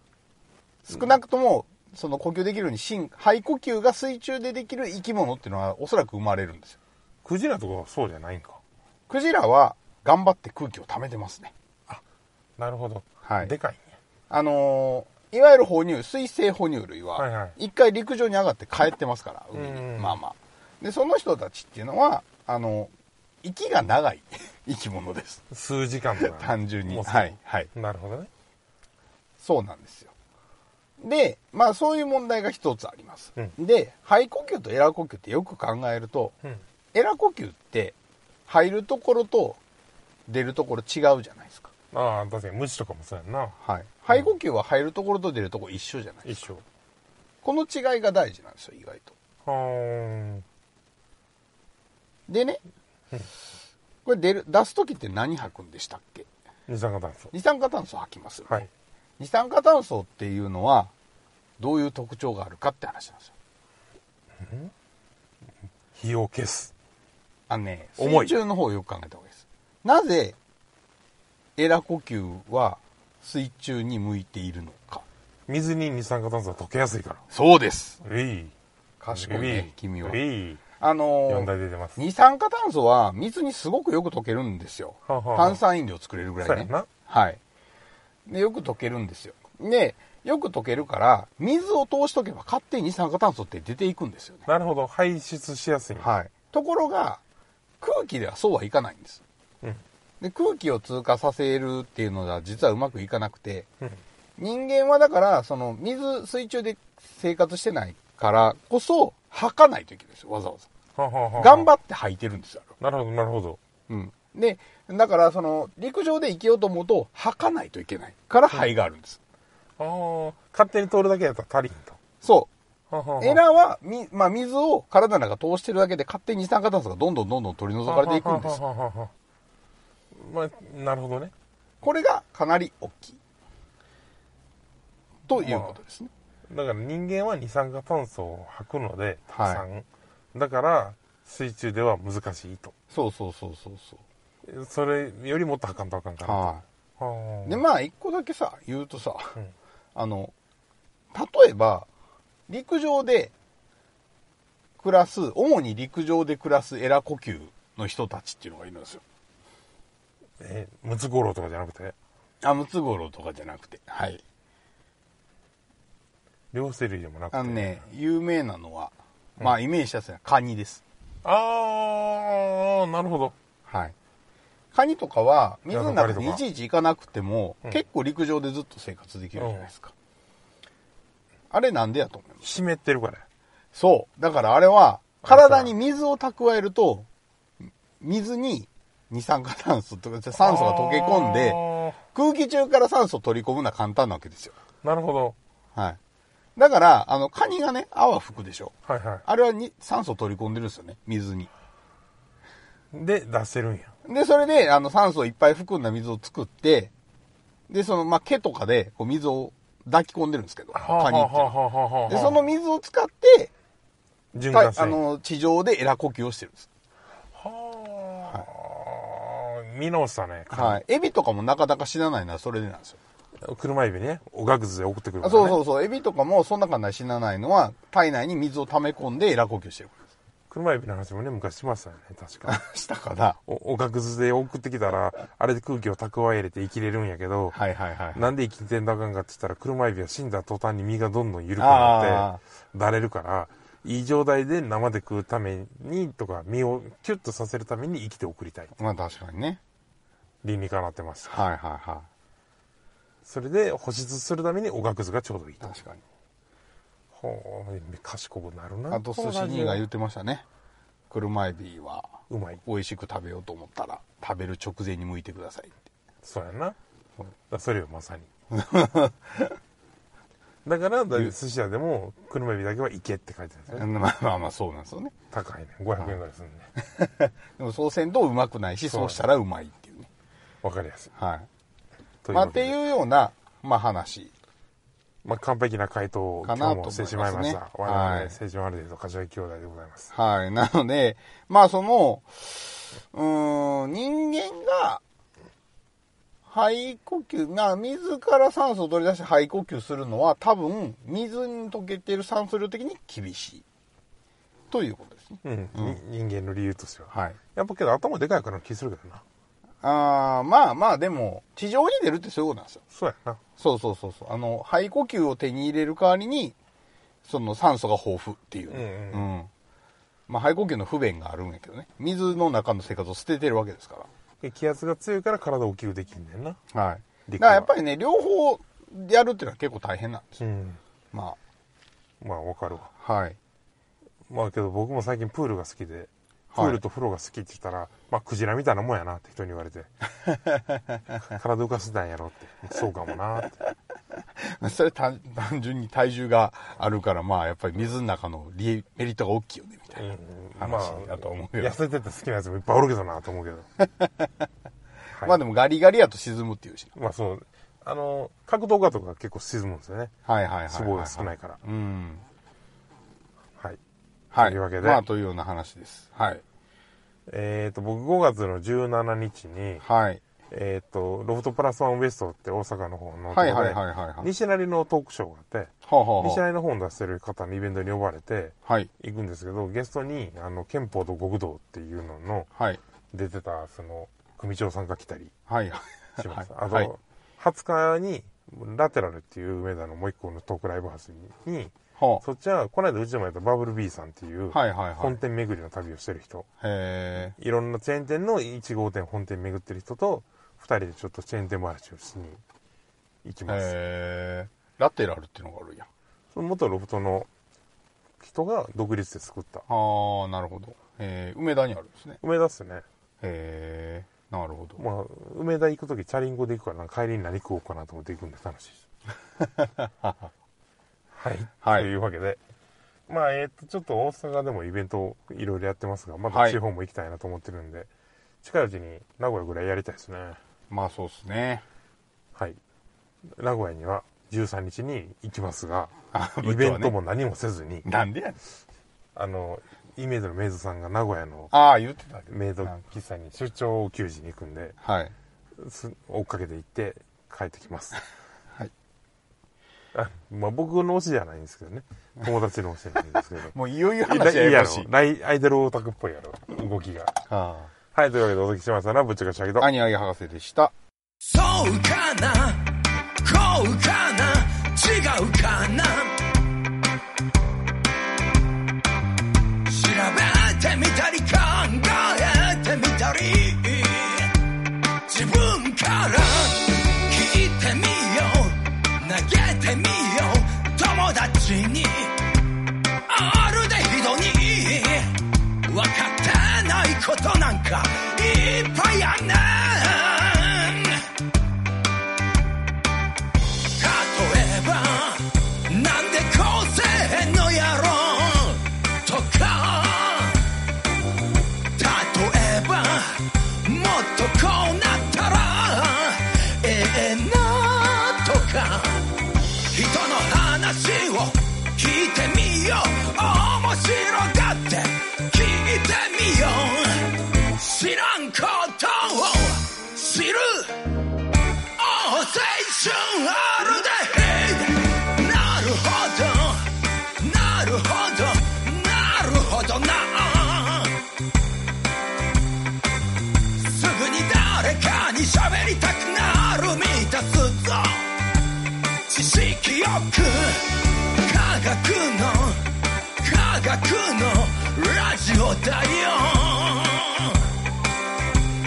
少なくともその呼吸できるように深肺呼吸が水中でできる生き物っていうのはおそらく生まれるんですよクジラとかはそうじゃないんかクジラは頑張って空気を溜めてますねなるほど、はいでかいねあのーいわゆる哺乳水生哺乳類はいはは一回陸上に上がって帰ってますから海うんうにんまあまあでその人たちっていうのはあの息が長い 生き物です数時間とか単純にもうすぐはいはいなるほどねそうなんですよ。で、まあそういう問題が一つあります。うで、肺呼吸とエラ呼吸ってよく考えると、うんエラ呼吸って入るところと出るところ違うじゃないですか。ああ確かに虫とかもそうやんなはい。肺呼吸は入るところと出るところ一緒じゃないで一すか。緒この違いが大事なんですよ、意外と。はーんでね、これ出る、出すときって何吐くんでしたっけ二酸化炭素二酸化炭素吐きますよね、はい二酸化炭素っていうのはどういう特徴があるかって話なんですよ。火を消すあのね、重水い中の方をよく考えた方がいいです。なぜ、エラ呼吸は水中に向いているのか。水に二酸化炭素は溶けやすいからそうです。うい賢いね、君はう。いあ4の台ー、出てます二酸化炭素は水にすごくよく溶けるんですよ。はあはあはあ炭酸飲料作れるぐらいそうねやな。はい。で、よく溶けるんですよ。で、よく溶けるから、水を通しとけば勝手に二酸化炭素って出ていくんですよね。なるほど排出しやすい、はい。ところが、空気ではそうはいかないんです。うんで空気を通過させるっていうのは実はうまくいかなくてうん人間はだからその水水中で生活してないからこそ吐かないといけないんですよわざわざはあはあはあ頑張って吐いてるんですよ、なるほどなるほどうん、でだからその陸上で生きようと思うと吐かないといけないから肺があるんです、ああ、勝手に通るだけやったら足りんと。そははうエラーはみ、まあ、水を体の中通してるだけで勝手に二酸化炭素がどんどんどんどん取り除かれていくんですよはははははまあ、なるほどね。これがかなり大きいということですねだから人間は二酸化炭素を吐くので、たくさん。はだから、水中では難しいと。そうそうそうそうそうそれよりもっと吐かんとあかんから。は。はいあで、まあ、一個だけさ、言うとさ、んあの、例えば、陸上で暮らす、主に陸上で暮らすエラ呼吸の人たちっていうのがいるんですよ。えームツゴロウとかじゃなくて、あ、ムツゴロウとかじゃなくて。はい。両生類でもなくて。あのね、有名なのは、まあ、イメージしたやつはカニです。ああ、なるほど。はい。カニとかは、水の中いにやいちいち行かなくても、うん結構陸上でずっと生活できるじゃないですか。あれなんでやと思います湿ってるから。そう。だからあれは、体に水を蓄えると、水に二酸化炭素とか酸素が溶け込んで、あ空気中から酸素を取り込むのは簡単なわけですよ。ーなるほど。はい。だから、あの、カニがね、泡吹くでしょ。はいはあれはに酸素を取り込んでるんですよね、水に。い。で、出せるんや。で、それで、あの、酸素をいっぱい含んだ水を作って、で、その、まあ、毛とかで、こう、水を抱き込んでるんですけど、カニっていうのは。はで、その水を使って、循た環あ性。の、地上でエラ呼吸をしてるんです。は見直したね。はい。エビとかもなかなか死なないのはそれでなんですよ。車指ね、おがくずで送ってくるかあら、ね。そうそうそう。エビとかもそんな感じで死なないのは、体内に水を溜め込んでエラ呼吸 してるか。。車指の話もね、昔しましたよね、確からしたかなお、おがくずで送ってきたら、あれで空気を蓄え入れて生きれるんやけど、はいはいはい。なんで生きてんだあかんかって言ったら、車指は死んだ途端に身がどんどん緩くなあって、だれるから、いい状態で生で食うためにとか、身をキュッとさせるために生きて送りたい。まあ確かにね。倫理かなってました。はいはいはそれで保湿するためにおがくずがちょうどいいい。と。確かに。ほう、賢くなるな。あと寿司兄が言ってましたね。車エビはうまい。美味しく食べようと思ったら、食べる直前に剥いてくださいって。 そうやな。だからそれよ、まさに。だから、だ寿司屋でも、車指だけは行けって書いてあるんですよね。まあまあまあそうなんですよね。高いね。500円ぐらいするね。でもそうせんとうまくないし、そうそうしたらうまいっていうね。わかりやすい。はい。とまあ、わっけてでいうような、まあ、話。まあ、完璧な回答を今かな日と思いもますしてねしまいました。我は々、い青春ある程度、柏木兄弟でございます。はい。 なので、まあ、その、うーん、人間が、肺呼吸、な、水から酸素を取り出して肺呼吸するのは、多分、水に溶けている酸素量的に厳しい。ということですね。うん。に人間の理由としては。はい。やっぱけど、頭でかいから気するけどな。あーまあまあ、でも、地上に出るってそういうことなんですよ。そうやな。そうそうそうそう。あの、肺呼吸を手に入れる代わりに、その酸素が豊富っていう、ね。うんうんまあ、肺呼吸の不便があるんやけどね。水の中の生活を捨ててるわけですかで気圧が強いから体を大きくできんねんな。ら。はい。でだからやっぱりね、両方やるっていうのは結構大変なんですうよ。ん。ままあ、わかるわ。あ、はい。 まあけど僕も最近プールが好きで、プはいールと風呂が好きって言ったら、まあクジラみたいなもんやなって人に言われ て、体浮かせたんやろって、そうかもなって。それ単単純に体重があるから、まあ、やっぱり水の中のリエメリットが大きいよね、みたいな。話だと思うよ痩せてて好きなやつもいっぱいおるけどなと思うけど。はいまあでもガリガリやと沈むっていうしまあそう、あの、格闘家とか結構沈むんですよね。な。はいはいはいはい、脂肪が少ないから。うん。はい。はい。というわけでまあ、というような話です。はい。えっ、と、僕5月の17日に、はい。えっ、と、ロフトプラスワンウエストって大阪の方のところはいで、はいはいはいはい。西成のトークショーがあって、はあはあはあ西成の本出してる方のイベントに呼ばれてはい。行くんですけど、ゲストに、あの、憲法と極道っていうののはい。出てた、その、組長さんが来たりはい。します。はいあはいと、20日に、ラテラルっていう梅田のもう一個のトークライブハウスに、はそっちは、この間うちでもやったバブル B さんっていう、あ。はいはいは本い。店巡りの旅をしてる人、へえ。いろんなチェーン店の1号店本店巡ってる人と、2人でちょっとチェーン店回しをしに行きます。へえ。ラテラルっていうのがあるんや。その元ロフトの人が独立で作った。ああ、なるほど。ええ、梅田にあるんですね。梅田っすね。へえ。なるほど。まあ、梅田行くときチャリンコで行くからな、帰りに何食おうかなと思って行くんで楽しい です。はい。はいというわけで。まあ、えっ、と、ちょっと大阪でもイベントをいろいろやってますが、まはだい地方も行きたいなと思ってるんで、近いうちに名古屋ぐらいやりたいですね。まあ、そうですね。はい。名古屋には13日に行きますが、あイベント。部長ねも何もせずに、なんでやねん。あの、イメージのメイドさんが名古屋のああ、言ってたけど。メイド喫茶に出張を給仕に行くんで、はい。す追っかけて行って帰ってきます。 はい。あまあ僕の推しじゃないんですけどね。友達の推しなんですけど。もういよいよいら い話いやややこしろい。。ライアイドルオタクっぽいやろ。動きが。ははい、というわけでお届けしましたな、ぶっちゃけしゃけどあ。。兄あげ博士でした。そうかなこうかな違うかな調べてみたり考えてみたり自分から聞いてみよう投げてみよう友達にあるでひどに分かってないことなんかいっぱいあんねん例えばなんでこうせえへんのやろとか例えばもっとこうなったらええなとか人の話を聞いてみよう面白がって聞いてみよう知らんことを知る Oh, station all day なるほどなるほどなるほどなすぐに誰かに喋りたくなる満たすぞ知識よく科学の科学のラジオだよ Oh,